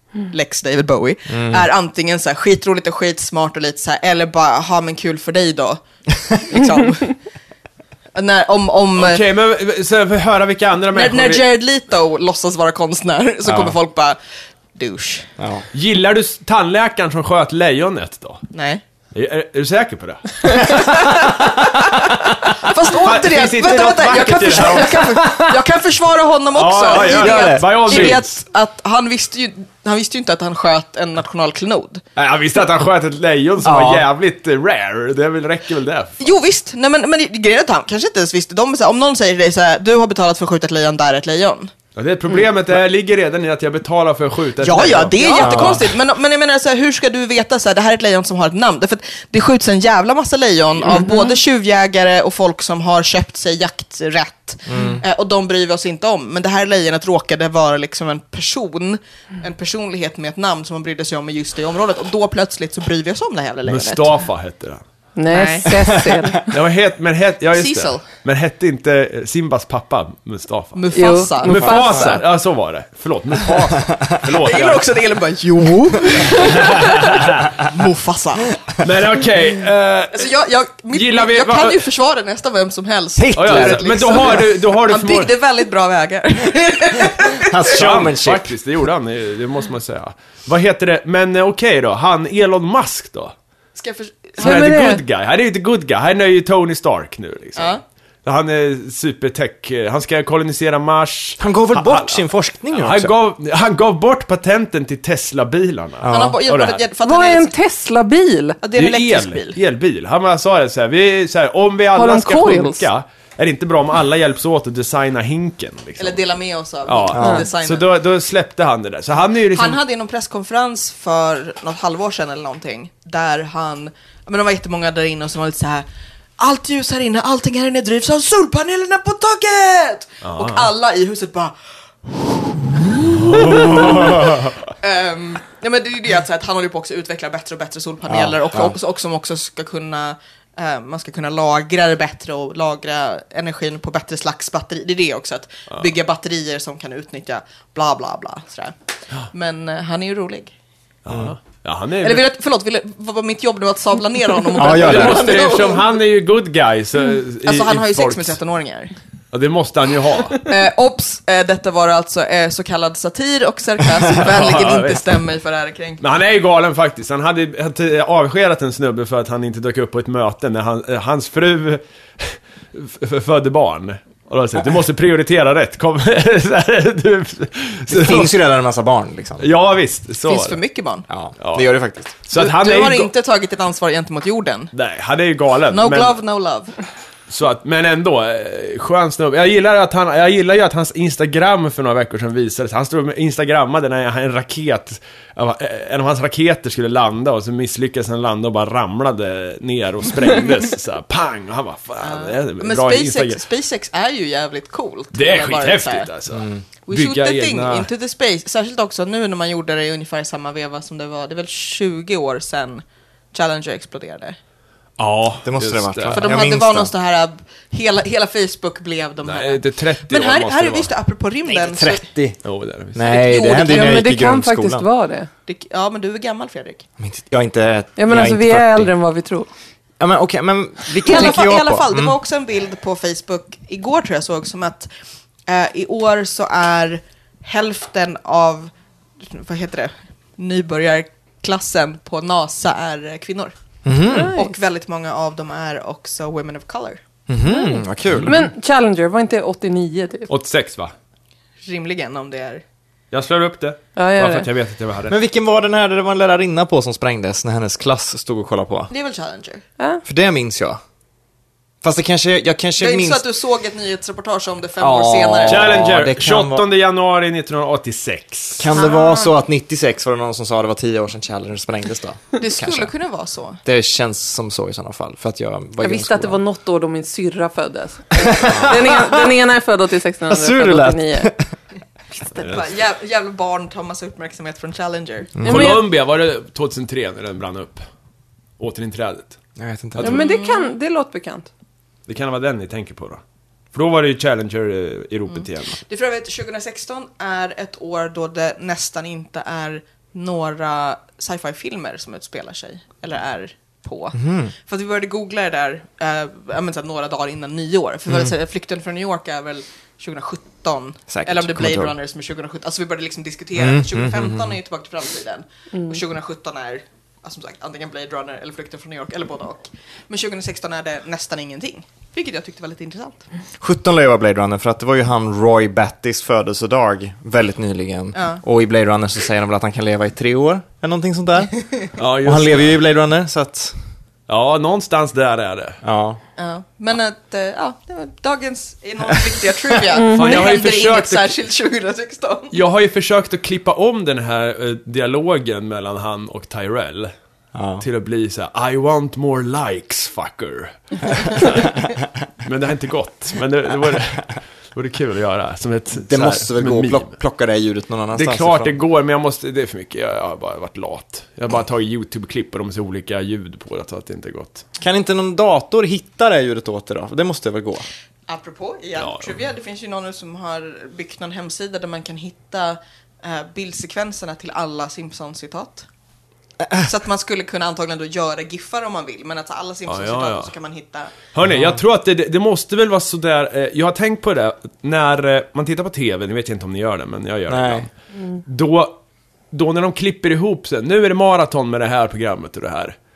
Lex David Bowie, Mm. är antingen så här, skitroligt och skitsmart och lite så här, eller bara, ha men kul för dig då. liksom. när, om, om, eh, Okej, men så jag får höra vilka andra när, människor... när vi- Jared Leto låtsas vara konstnär så Ja. kommer folk bara, douche. Ja. Gillar du s- tandläkaren som sköt lejonet då? Nej. Är, är, är du säker på det? Fast återigen, Ah, finns inte vänta, något vänta, jag vackert kan, i det här försvara, jag, kan, för- jag kan försvara honom också. ja, i gör det det. att- By all i det means. att, att han, visste ju, han visste ju inte att han sköt en nationalklenod. Nej, jag visste att han sköt ett lejon som Ja. var jävligt eh, rare. Det är väl, räcker väl det? Jo visst, nej, men, men grejen är att han kanske inte ens visste. De, är så här, om någon säger till dig så här, du har betalat för att skjuta ett lejon, där är ett lejon. Ja, det är problemet det ligger redan i att jag betalar för att skjuta ett Mm. Ja, lejon. ja, det är jättekonstigt. Men, men jag menar, så här, hur ska du veta så här, det här är ett lejon som har ett namn? Därför att det skjuts en jävla massa lejon av både tjuvjägare och folk som har köpt sig jakträtt. Eh, och de bryr vi oss inte om. Men det här lejonet råkade vara liksom en person, en personlighet med ett namn som man brydde sig om i just det området. Och då plötsligt så bryr vi oss om det här jävla lejonet. Mustafa hette han. Nej, Cecil. Det var het, men het, ja, just Cecil. det. Men hette inte eh, Simbas pappa Mustafa? Mufasa. Jo. Mufasa. Mufasa. Ja, så var det. Förlåt, Mufasa. Förlåt. Jag gillar också att Elin bara, jo. Mufasa. Men okej. eh, Alltså jag, jag, mitt, Gillar vi- jag va- kan ju försvara nästan vem som helst. Hitler. ja, ja, Liksom. men då har du, då har du Han förmodligen- byggde väldigt bra vägar. Hans Ja, showmanship. Faktiskt, det gjorde han. Det det måste man säga. Vad heter det? Men eh, okej då, han Elon Musk då? Ska jag för... Han Vem är är the det? good guy. Han är ju the good guy. Han är ju Tony Stark nu liksom. Ja. Han är supertech. eh, Han ska kolonisera Mars. Han gav väl bort sin forskning nu Han också? gav, han gav bort patenten till Tesla-bilarna. Han har bara Och det jobbat här. ett jätte- för att han Vad är en liksom- Teslabil? Ja, Det är en elektrisk el, bil. elbil. Han bara sa det så här, vi, så här om vi Har alla de ska coils? sjunka, är det inte bra om alla hjälps åt att designa hinken? Liksom. Eller dela med oss av ja. designen. Så då, då släppte han det där. Så han är ju liksom... Han hade ju någon presskonferens för något halvår sedan eller någonting. Där han, ja, men det var jättemånga där inne och som var lite så här. Allt ljus här inne, allting här inne drivs av solpanelerna på taket! Och alla i huset bara... Ehm, ja, men det är ju det att, så här, att han håller på också att utveckla bättre och bättre solpaneler och, och, och som också ska kunna eh, man ska kunna lagra det bättre och lagra energin på bättre slags batteri. Det är det också, att bygga batterier som kan utnyttja bla bla bla. Sådär. Men eh, han är ju rolig. Ja. Ja, han är... Eller vill jag, förlåt, vill jag, vad var mitt jobb nu att sabla ner honom? Ja, gör det det. måste det, eftersom han är ju good guy. Så, i, Alltså han i har ju sex folks- med 13-åringar. Ja, det måste han ju ha. Eh, obs, eh, detta var alltså eh, så kallad satir och sarkasm. Ja, Vänligen inte visst. stäm mig för ärekränkning. Men han är ju galen faktiskt. Han hade hade avskedat en snubbe för att han inte dök upp på ett möte när han, eh, hans fru f- f- födde barn. Och då har jag sagt, du måste prioritera rätt. Kom, så här, du, Det så, finns ju redan en massa barn liksom. ja visst, så Det finns var för det. mycket barn. Ja, Ja. det gör det faktiskt. Så att han du är ju har ga- inte tagit ett ansvar gentemot jorden. Nej, han är ju galen. No men, glove, no love. Så att, men ändå, eh, skön snubbe. Jag gillar, att han, jag gillar ju att hans Instagram för några veckor sedan visades. Han stod och instagrammade när han- en raket, eh, en av hans raketer skulle landa och så misslyckades den landa och bara ramlade ner och sprängdes. så här, pang! Och han bara, fan, det är Men bra Instagram. SpaceX, SpaceX är ju jävligt coolt. Det är Eller bara skithäftigt så här, Mm. alltså. We shoot the thing into the space. Särskilt också nu när man gjorde det i ungefär samma veva som det var. Det är väl 20 år sedan Challenger exploderade. Ja, Det måste just det ha varit, va? För de Jag hade minns var det. någon sån här, äh, hela, hela Facebook blev de här. Nej, det är 30 Men år här, måste här det är vara. visst apropå rymden. så- 30. Jo, det är det visst. Nej, Jo, det det hände ju kan- när Ja, jag men gick i det kan faktiskt grundskolan. vara det. det- Ja, men du är gammal Fredrik. Men inte- Jag är inte... Ja, jag men alltså inte vi 40. är äldre än vad vi tror. Ja, men okej, men I vilket alla, tänker fall, I jag alla på? fall, det Mm. var också en bild på Facebook igår tror jag såg som att eh, i år så är hälften av, vad heter det, nybörjarklassen på NASA är eh, kvinnor. Mhm. Och väldigt många av dem är också women of color. Mm, vad kul. Men Challenger, var inte 89 typ? 86 va? Rimligen om det är... Jag slår upp det. Ja, gör bara för det. att jag vet att jag hade Men vilken var den här där det var en lärarinna på som sprängdes när hennes klass stod och kollade på? Det är väl Challenger? För det minns jag. Fast det kanske, jag kanske Det är minns... inte så att du såg ett nyhetsreportage om det fem Typ Ja. år senare. Ja, Challenger, det kan 28 januari 1986. Kan det vara så att 96 var det någon som sa det var 10 år sedan Challenger sprängdes då? Det skulle Kanske. kunna vara så. Det känns som så i sådana fall, för att jag var i Jag visste att det var grundskolan. något år då min syrra föddes. Den, ena- den ena är född 86, den andra sur är du född lät. Mm. 89. Bara, jäv- Jävla barn tar massa uppmärksamhet från Challenger. Mm. Ja, men, jag, Mm. Colombia, var det 2003 när den brann upp? Återinträdet. Jag vet inte. ja, men det, kan, det låter bekant. Det kan vara den ni tänker på då. För då var det ju Challenger eh, i ropet igen. Det är för övrigt 2016 är ett år då det nästan inte är några sci-fi filmer som utspelar sig eller är på. Mhm. För att vi började googla det där eh, ja, men så här, några dagar innan nyår. För mm. så här, flykten från New York är väl 2017. Säkert, eller om det är kommer inte Blade ihåg. Mm, Runner som är 2017. Alltså vi började liksom diskutera. 2015 är ju tillbaka till framtiden. Och 2017 är alltså, som sagt antingen Blade Runner eller flykten från New York eller både och. Men 2016 är det nästan ingenting. Vilket jag tyckte var lite intressant. 17 lär jag vara Blade Runner, för att det var ju han Roy Battys födelsedag väldigt nyligen. Ja. Och i Blade Runner så säger de väl att han kan leva i tre år, eller någonting sånt där. Ja, Och han lever ju i Blade Runner, så att, Ja, någonstans där är det. ja. Ja, men att, eh, ja, det var dagens enormt viktiga trivia. Mm. Fan, Det jag har ju händer försökt inget att- särskilt 2016. Jag har ju försökt att klippa om den här eh, dialogen mellan han och Tyrell. Ja. Till att bli så här: I want more likes fucker. men det har inte gått. Men det, det vore, det vore kul att göra. Som ett, Det så här, måste väl som gå ett att meme. plock, plocka det här ljudet någon Det annanstans är klart det ifrån. går, men jag måste, det är för mycket. Jag, jag har bara varit lat. Jag har bara tagit YouTube-klipp och de ser olika ljud på det, så att det inte är gott. Kan inte någon dator hitta det här ljudet åt dig då? Det måste väl gå? Apropå igen, Ja. trivia, det finns ju någon nu som har byggt någon hemsida där man kan hitta eh, bildsekvenserna till alla Simpsons-citat. Äh. Så att man skulle kunna antagligen då göra giffar om man vill, men att alla Simpsons-citat Ja, ja, ja. så kan man hitta. Hörni, jag tror att det, det måste väl vara sådär, eh, jag har tänkt på det, där, när eh, man tittar på TV, nu vet jag inte om ni gör det, men jag gör det Nej. ibland. Då, då när de klipper ihop sig, nu är det maraton med det här programmet och det här.